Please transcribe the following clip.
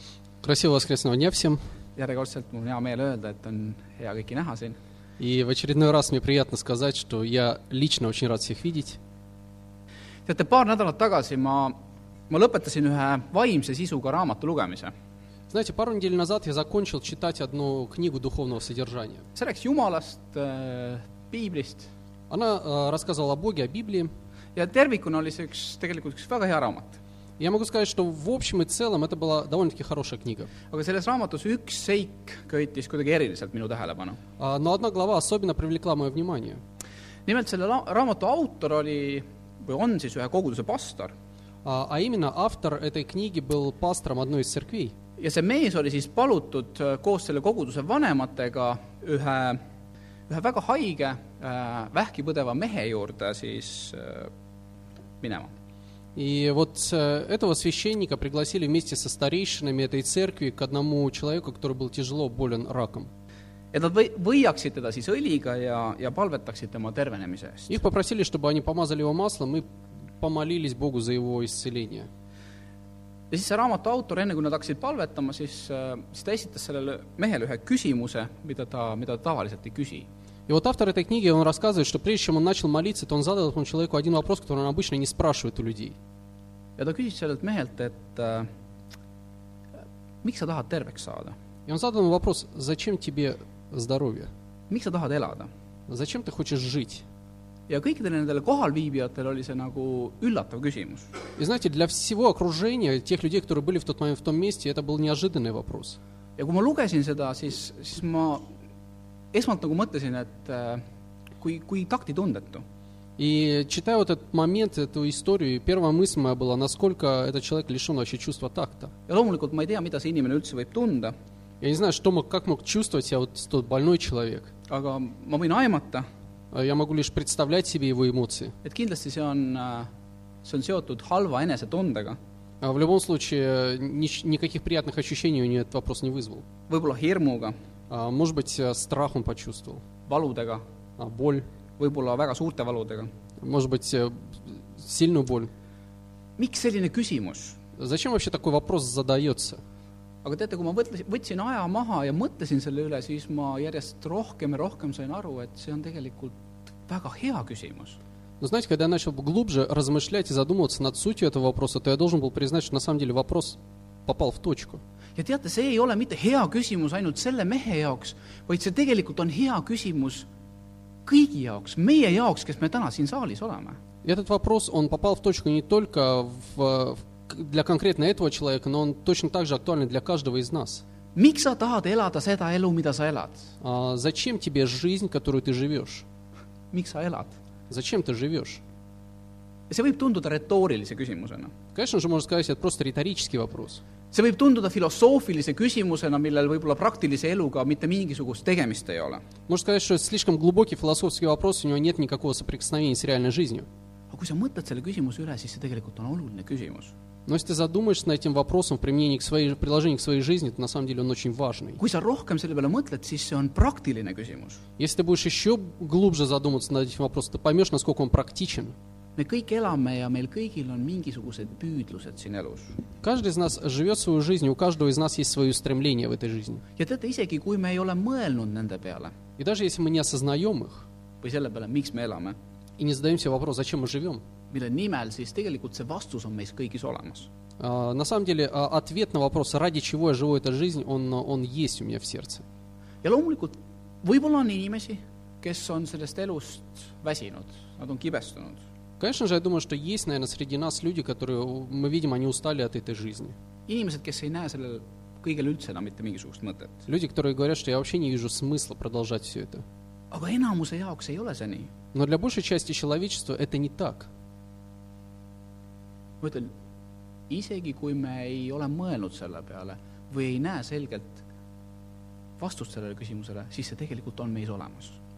Красивого воскресного дня всем. järjekordselt mul on hea meel öelda , et on hea kõiki näha siin И в очередной раз мне приятно сказать, что я лично очень рад всех видеть. teate , paar nädalat tagasi ma , ma lõpetasin ühe vaimse sisuga raamatu lugemise . Знаете, пару недель назад я закончил читать одну книгу духовного содержания. see rääkis Jumalast , piiblist Она э, рассказывала о Боге, о Библии. ja tervikuna oli see üks , tegelikult üks väga hea raamat . Я могу сказать, что в общем и целом это была довольно-таки хорошая книга. aga selles raamatus üks seik köitis kuidagi eriliselt minu tähelepanu . А, Но одна глава особенно привлекла мое внимание. nimelt selle la- raamatu autor oli või on siis ühe koguduse pastor А а именно, автор этой книги был пастором одной из церквей. ja see mees oli siis palutud äh, koos selle koguduse vanematega ühe , ühe väga haige äh, vähki põdeva mehe juurde siis äh, minema . И вот э, этого священника пригласили вместе со старейшинами этой церкви к одному человеку, который был тяжело болен раком. et nad või- , võiaksid teda siis õliga ja , ja palvetaksid tema tervenemise eest . Их попросили, чтобы они помазали его маслом и помолились Богу за его исцеление. ja siis see raamatu autor , enne kui nad hakkasid palvetama , siis , siis ta esitas sellele mehele ühe küsimuse , mida ta , mida ta tavaliselt ei küsi . И вот автор этой книги, он рассказывает, что прежде чем он начал молиться, то он задал этому человеку один вопрос, который он обычно не спрашивает у людей. ja ta küsis sellelt mehelt , et äh, miks sa tahad terveks saada ? И он задал ему вопрос, зачем тебе здоровье? miks sa tahad elada ? Зачем ты хочешь жить? ja kõikidele nendele kohalviibijatel oli see nagu üllatav küsimus . И знаете, для всего окружения, тех людей, которые были в тот момент в том месте, это был неожиданный вопрос. ja kui ma lugesin seda , siis , siis ma esmalt nagu mõtlesin , et äh, kui , kui taktitundetu . И читая вот этот момент, эту историю, первая мысль моя была, насколько этот человек лишен вообще чувства такта. ja loomulikult ma ei tea , mida see inimene üldse võib tunda , Я не знаю, что мог, как мог чувствовать себя вот тот больной человек. aga ma võin aimata , А Я могу лишь представлять себе его эмоции. et kindlasti see on , see on seotud halva enesetundega , А В любом случае, э, нич- никаких приятных ощущений у нее этот вопрос не вызвал. võib-olla hirmuga , А, Может быть, э, страх он почувствовал, valudega , а, боль, võib-olla väga suurte valudega . может быть, э, сильную боль. miks selline küsimus ? Зачем вообще такой вопрос задается? aga teate , kui ma võtlesin , võtsin aja maha ja mõtlesin selle üle , siis ma järjest rohkem ja rohkem sain aru , et see on tegelikult väga hea küsimus . Но Ну, знаете, когда я начал глубже размышлять и задумываться над сутью этого вопроса, то я должен был признать, что на самом деле вопрос попал в точку. ja teate , see ei ole mitte hea küsimus ainult selle mehe jaoks , vaid see tegelikult on hea küsimus kõigi jaoks , meie jaoks , kes me täna siin saalis oleme . И этот вопрос, он попал в точку не только в, э, в- к- для конкретно этого человека, но он точно так же актуален для каждого из нас. miks sa tahad elada seda elu , mida sa elad ? А зачем тебе жизнь, которую ты живешь? miks sa elad ? Зачем ты живешь? ja see võib tunduda retoorilise küsimusena . Конечно же, можно сказать, это просто риторический вопрос. see võib tunduda filosoofilise küsimusena , millel võib-olla praktilise eluga mitte mingisugust tegemist ei ole . Можно сказать, что это слишком глубокий философский вопрос, у него нет никакого соприкосновения с реальной жизнью. aga kui sa mõtled selle küsimuse üle , siis see tegelikult on oluline küsimus . Но если ты задумаешься над этим вопросом в применении к своей, приложении к своей жизни, то на самом деле он очень важный. kui sa rohkem selle peale mõtled , siis see on praktiline küsimus . Если ты будешь еще глубже задуматься над этим вопросом, ты поймешь, насколько он практичен. me kõik elame ja meil kõigil on mingisugused püüdlused siin elus . Каждый из нас живет свою жизнь, и у каждого из нас есть свои устремления в этой жизни. ja teate , isegi kui me ei ole mõelnud nende peale И даже если мы не осознаем их või selle peale , miks me elame , и не задаем себе вопрос, зачем мы живем, mille nimel , siis tegelikult see vastus on meis kõigis olemas . а, на самом деле а, ответ на вопрос, ради чего я живу эту жизнь, он, он есть у меня в сердце. ja loomulikult võib-olla on inimesi , kes on sellest elust väsinud , nad on kibestunud . Конечно же, я думаю, что есть, наверное, среди нас люди, которые, мы видим, они устали от этой жизни. inimesed , kes ei näe sellel kõigel üldse enam mitte mingisugust mõtet . Люди, которые говорят, что я вообще не вижу смысла продолжать все это. aga enamuse jaoks ei ole see nii Но для большей части человечества это не так. ma ütlen , isegi kui me ei ole mõelnud selle peale või ei näe selgelt vastust sellele küsimusele , siis see tegelikult on meis olemas .